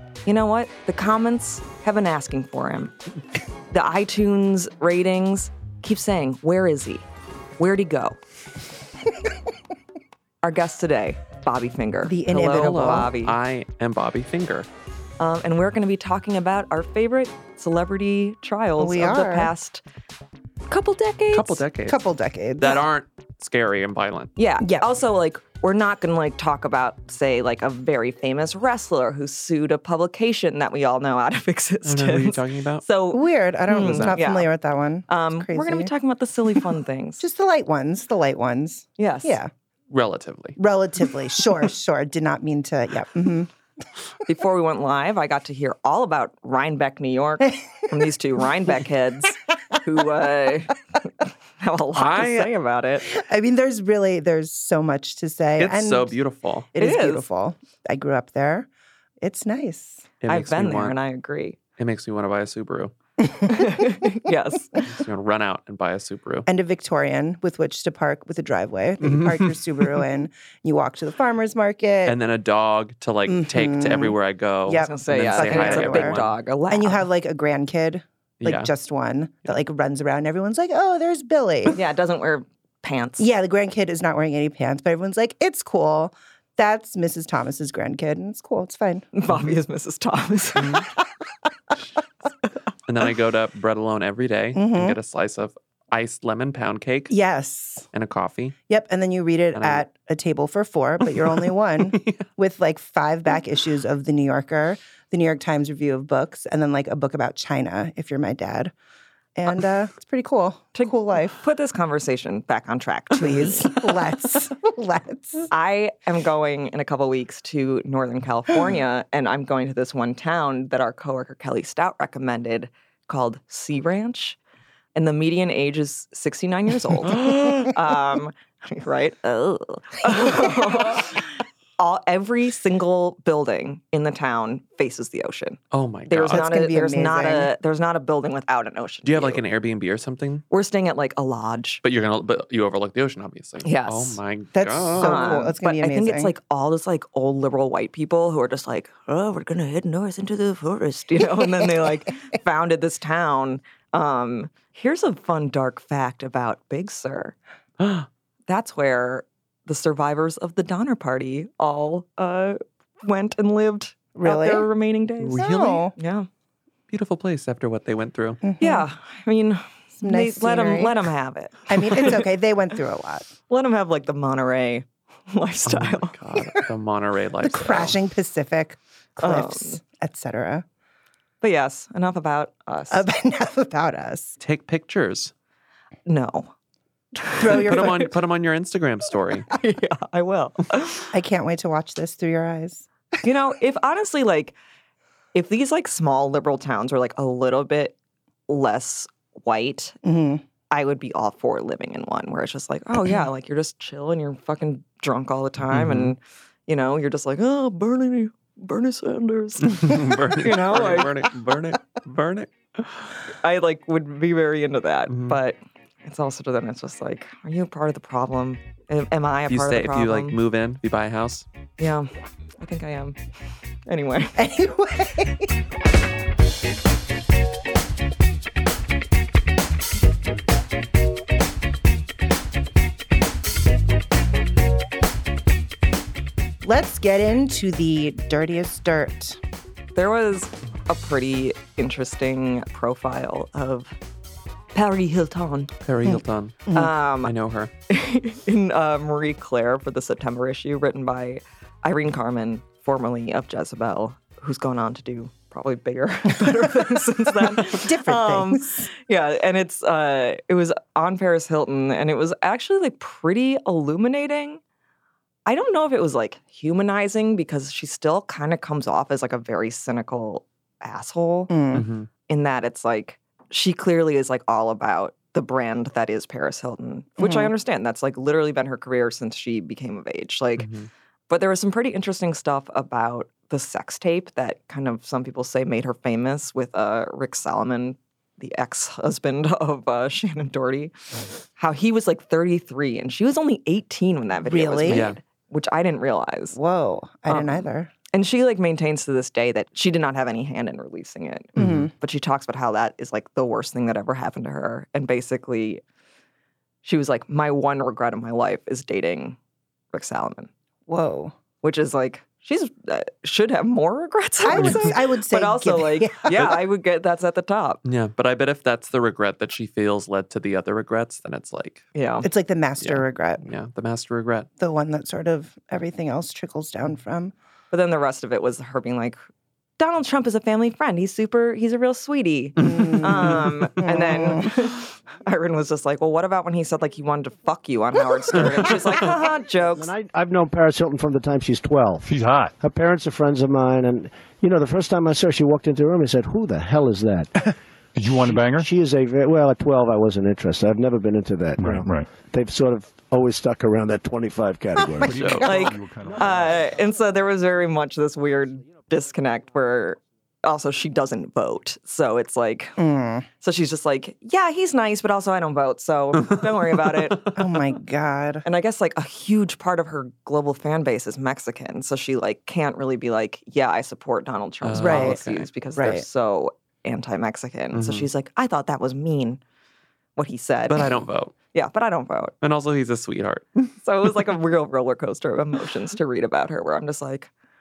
you know what? The comments have been asking for him. The iTunes ratings keep saying, Where is he? Where'd he go? Our guest today, Bobby Finger. The Hello, inevitable. Bobby. I am Bobby Finger. Um, and we're going to be talking about our favorite celebrity trials We of the are. past couple decades. Couple decades Couple decades. that aren't scary and violent. Yeah. Yeah. Also, like, we're not going to like talk about, say, like a very famous wrestler who sued a publication that we all know out of I don't know what you're existence. talking about. So, Weird. I don't. Hmm, not yeah. familiar with that one. um, It's we're going to be crazy. talking about the silly fun things. Just the light ones. The light ones. yes. Yeah. Relatively. Relatively. Sure. sure. Did not mean to. Yeah. hmm Before we went live, I got to hear all about Rhinebeck, New York, from these two Rhinebeck heads who uh, have a lot I- to say about it. I mean, there's really there's so much to say. It's and so beautiful. It It is, is. beautiful. I grew up there. It's nice. It I've makes me been there, want- and I agree. it makes me want to buy a Subaru. yes. I'm going to run out and buy a Subaru. And a Victorian with which to park with a driveway that you park your Subaru in. You walk to the farmer's market. Mm-hmm. And then a dog to like take to Mhm. everywhere I go. I was Yep. going to say, And then yeah, say hi it's to a big everyone. dog. A and you lab. have like a grandkid, like yeah. just one that like runs around. and Everyone's like, "Oh, there's Billy." Yeah, it doesn't wear pants. yeah, the grandkid is not wearing any pants, but everyone's like, "It's cool." That's Mrs. Thomas's grandkid, and it's cool. It's fine. Bobby is Mrs. Thomas. and then I go to Bread Alone every day Mhm. and get a slice of iced lemon pound cake Yes. and a coffee. Yep. And then you read it And I'm- at a table for four, but you're only one with like five back issues of The New Yorker, The New York Times Review of Books, and then like a book about China if you're my dad. And uh, it's pretty cool. cool life. Put this conversation back on track, please. Please. let's. Let's. I am going in a couple weeks to Northern California, and I'm going to this one town that our coworker Kelly Stout recommended called Sea Ranch. And the median age is 69 years old. um, right? Oh. All, every single building in the town faces the ocean. Oh my There's God. That's not a, gonna be there's not a amazing. there's not a building without an ocean. Do you have like view. an Airbnb or something? We're staying at like a lodge. But you're going to, but you overlook the ocean, obviously. Yes. Oh my That's God. so cool. That's gonna Um, but be I think it's amazing. like all this like old liberal white people who are just like, oh, we're gonna head north into the forest, you know, and then they like founded this town. Um, here's a fun dark fact about Big Sur. That's where the survivors of the Donner Party all uh, went and lived out Really? their remaining days. Really? No. Yeah, Beautiful place after what they went through. Mhm. yeah. I mean, Some nice they, let them scenery. let them have it. I mean, it's okay. They went through a lot. Let them have like the Monterey lifestyle. Oh my God. The Monterey lifestyle. the crashing Pacific Um, cliffs, etc. But yes, enough about us. Enough about us. Take pictures. no. Throw your put them phone. on put 'em on your Instagram story. yeah, I will. I can't wait to watch this through your eyes. you know, if honestly, like, if these like small liberal towns were like a little bit less white, hmm I would be all for living in one where it's just like, oh yeah, like you're just chill and you're fucking drunk all the time, Mhm. and you know, you're just like, oh Bernie, Bernie Sanders. burn it, You know, like- burn it, burn it, burn it. I like would be very into that, Mhm. but it's also to them, it's just like, are you a part of the problem? Am, am I a If you part stay, of the if you problem? like move in, if you buy a house. yeah, I think I am. Anyway. Anyway, let's get into the dirtiest dirt. There was a pretty interesting profile of Paris Hilton Perry Hilton. Mm. I um, know her. in uh, Marie Claire for the September issue, written by Irene Carmen, formerly of Jezebel, who's gone on to do probably bigger, better things since then. Different Um, things. Yeah, and it's uh, it was on Paris Hilton, and it was actually like pretty illuminating. I don't know if it was like humanizing because she still kind of comes off as like a very cynical asshole Mm. hmm in that it's like she clearly is like all about the brand that is Paris Hilton, which I Mhm. understand. That's like literally been her career since she became of age. Like, Mm-hmm. but there was some pretty interesting stuff about the sex tape that kind of some people say made her famous with uh, Rick Solomon the ex husband of uh, Shannon Doherty, how he was like 33 and she was only 18 when that video Really? was made, Yeah. which I didn't realize. Whoa, I didn't Um, either. And she like maintains to this day that she did not have any hand in releasing it. Mhm. But she talks about how that is like the worst thing that ever happened to her. And basically, she was like, My one regret in my life is dating Rick Salomon, Whoa. which is like, she's uh, should have more regrets. I, I would would, say. I would say, but also, give- like, yeah. yeah, I would get that's at the top. Yeah, but I bet if that's the regret that she feels led to the other regrets, then it's like, Yeah. it's like the master Yeah. regret, yeah, the master regret. the one that sort of everything else trickles down from. But then the rest of it was her being like, Donald Trump is a family friend. He's super, he's a real sweetie. Um, and then Irene was just like, well, what about when he said like he wanted to fuck you on Howard Stern? And she's like, haha, jokes. And I, I've known Paris Hilton from the time she's 12. She's hot. Her parents are friends of mine, and you know, the first time I saw her, she walked into a room and said, "Who the hell is that?" Did you want to bang her? she is a very, well. At 12, I wasn't interested. I've never been into that. you Right, know. right. They've sort of always stuck around that 25 category. So, Like, You were kind of- uh, and so there was very much this weird disconnect where also she doesn't vote. So it's like, Mm. so she's just like, yeah, he's nice, but also I don't vote. So don't worry about it. Oh my God. And I guess like a huge part of her global fan base is Mexican, so she like can't really be like, yeah, I support Donald Trump's Oh, Right. policies okay. because they're Right. so anti-Mexican. So Mhm. she's like, I thought that was mean what he said. but I don't vote. yeah, but I don't vote. And also, he's a sweetheart. So it was like a real roller coaster of emotions to read about her where I'm just like,